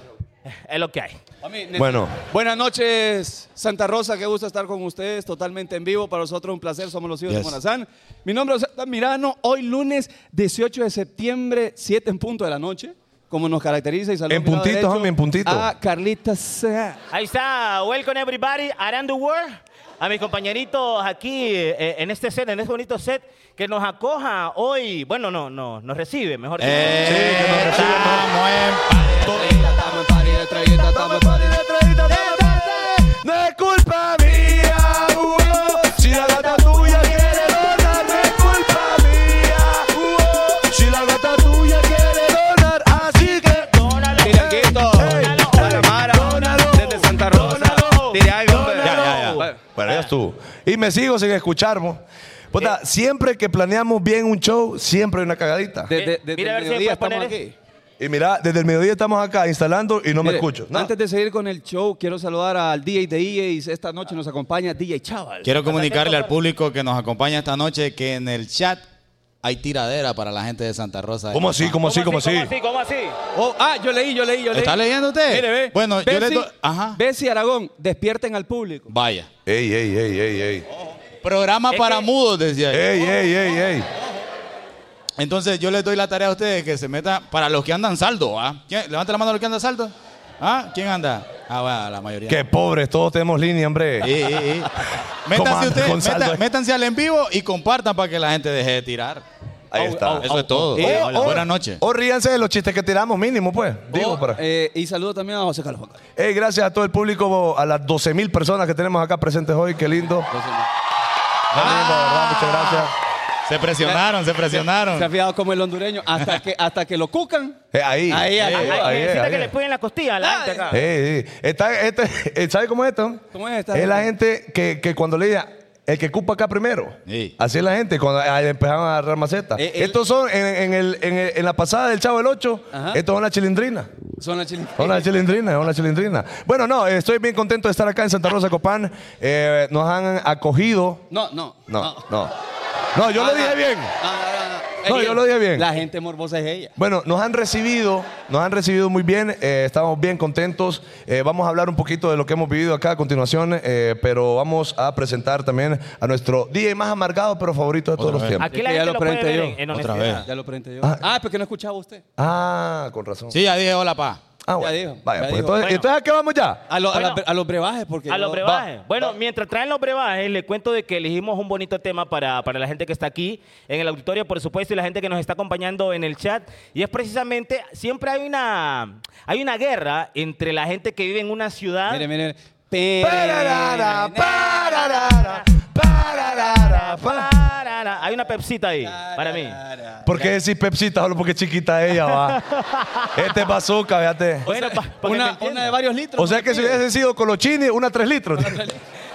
Es lo que hay. Bueno. Buenas noches, Santa Rosa. Qué gusto estar con ustedes totalmente en vivo. Para nosotros un placer. Somos los hijos de Yes. Morazán. Mi nombre es Santa Mirano. Hoy lunes 18 de septiembre, 7 en punto de la noche. Como nos caracteriza y saludos. En puntitos, homie, en puntitos. Ah, Carlitas. eh, Ahí está. Welcome everybody around the world. A mis compañeritos aquí eh, en este set, en este bonito set, que nos acoja hoy. Bueno, no, no, nos recibe, mejor dicho. Ah. Eh, estamos en- No es culpa mía, uh-oh. si la gata tuya quiere donar, no es culpa mía, uh-oh. si la gata tuya quiere donar, así que Dónalo. Tiranguito, Ey, ey, para Mara, dónalo, desde Santa Rosa. dónalo, Diré algo, hombre. dónalo. Ya, ya, ya. Bueno, ya estuvo. Y me sigo sin escuchar, mo. Puta, Eh. siempre que planeamos bien un show, siempre hay una cagadita. Desde, Eh, desde mira a ver el si mediodía puedes estamos poner- aquí. Y mira, desde el mediodía estamos acá instalando y no me Mire, escucho. No. Antes de seguir con el show, quiero saludar al DJ de DJs. Esta noche nos acompaña DJ Chaval. Quiero comunicarle al público que nos acompaña esta noche que en el chat hay tiradera para la gente de Santa Rosa. de ¿Cómo así? Copán. ¿Cómo así? ¿Cómo ¿Cómo así? así? ¿Cómo así? Oh, ah, yo leí, yo leí, yo leí. ¿Está leyendo usted? Mire, ve. Bueno, yo le Bessie- doy- Ajá. Bessie Aragón, despierten al público. Vaya. Ey, ey, ey, ey, ey. Programa Es para que- mudos, decía yo. Ey, ey, ey, ey. Entonces yo les doy la tarea a ustedes que se metan para los que andan saldo, ¿ah? ¿Quién- Levanta la mano a los que andan saldo. ¿Ah? ¿Quién anda? Ah, bueno, la mayoría. Qué pobres, todos tenemos línea, hombre. Eh, eh, eh. Métanse anda ustedes, con saldo, meta- eh? métanse al en vivo y compartan para que la gente deje de tirar. Ahí está. Eso es todo. O- Hola, o- Buenas noches. O Oh, ríanse de los chistes que tiramos, mínimo, pues. Digo, Oh, para. eh, y saludo también a José Carlos Facal. Ey, gracias a todo el público, a las 12 mil personas que tenemos acá presentes hoy, qué lindo. Ah. Qué lindo, de verdad, muchas gracias. Se presionaron, se Se ha presionaron. fijado como el hondureño, hasta que, hasta que lo cucan. Eh, ahí. Ahí, ahí. Ay, Eh, ahí, necesita ahí, que ahí. le peguen la costilla a la gente acá. Ey, ey. Está- este- ¿Sabe cómo es esto? ¿Cómo es esta? la gente que, que cuando le diga, el que ocupa acá primero. Sí. Así es la gente, cuando ah, empezaban a agarrar maceta. Eh, el- estos son, en, en el- en el- en la pasada del Chavo del 8, Ajá. estos son las chilindrinas. Son las chilinas. Hola Chilindrina, hola Chilindrina. Bueno, no, eh, estoy bien contento de estar acá en Santa Rosa Copán. Eh, nos han acogido. No, no. No, no. No, yo lo dije bien. Ah, ah, No, eh, yo lo dije bien. La gente morbosa es ella. Bueno, nos han recibido, nos han recibido muy bien, eh, estamos bien contentos. Eh, vamos a hablar un poquito de lo que hemos vivido acá a continuación, eh, pero vamos a presentar también a nuestro DJ más amargado pero favorito de todos los vez. tiempos. Aquí la Es que ya gente lo lo puede presenté ver yo. en, en Otra honestidad. vez. Ya lo pregunté yo. Ah. Ah, porque no escuchaba usted. Ah, con razón. Sí, ya dije hola, pa. Ah, ya bueno. dijo, Vaya, ya pues dijo. entonces, Bueno. entonces, ¿a qué vamos ya? A, lo- a la- Bueno. a los brebajes, porque. A yo- los brebajes. bueno, mientras traen los brebajes, le cuento de que elegimos un bonito tema para, para la gente que está aquí en el auditorio, por supuesto, y la gente que nos está acompañando en el chat. Y es precisamente, siempre hay una, hay una guerra entre la gente que vive en una ciudad. Mire, mire. Pe- Pararara, pararara, pararara, pa- Parara. Hay una pepsita ahí, para mí. ¿Por qué decís Pepsita? Solo porque es chiquita ella, va. este es bazooka, fíjate. Bueno, pa- para que me Una, entiendan. una de varios litros. O sea que si mentira. hubiese sido Colochini, una tres litros.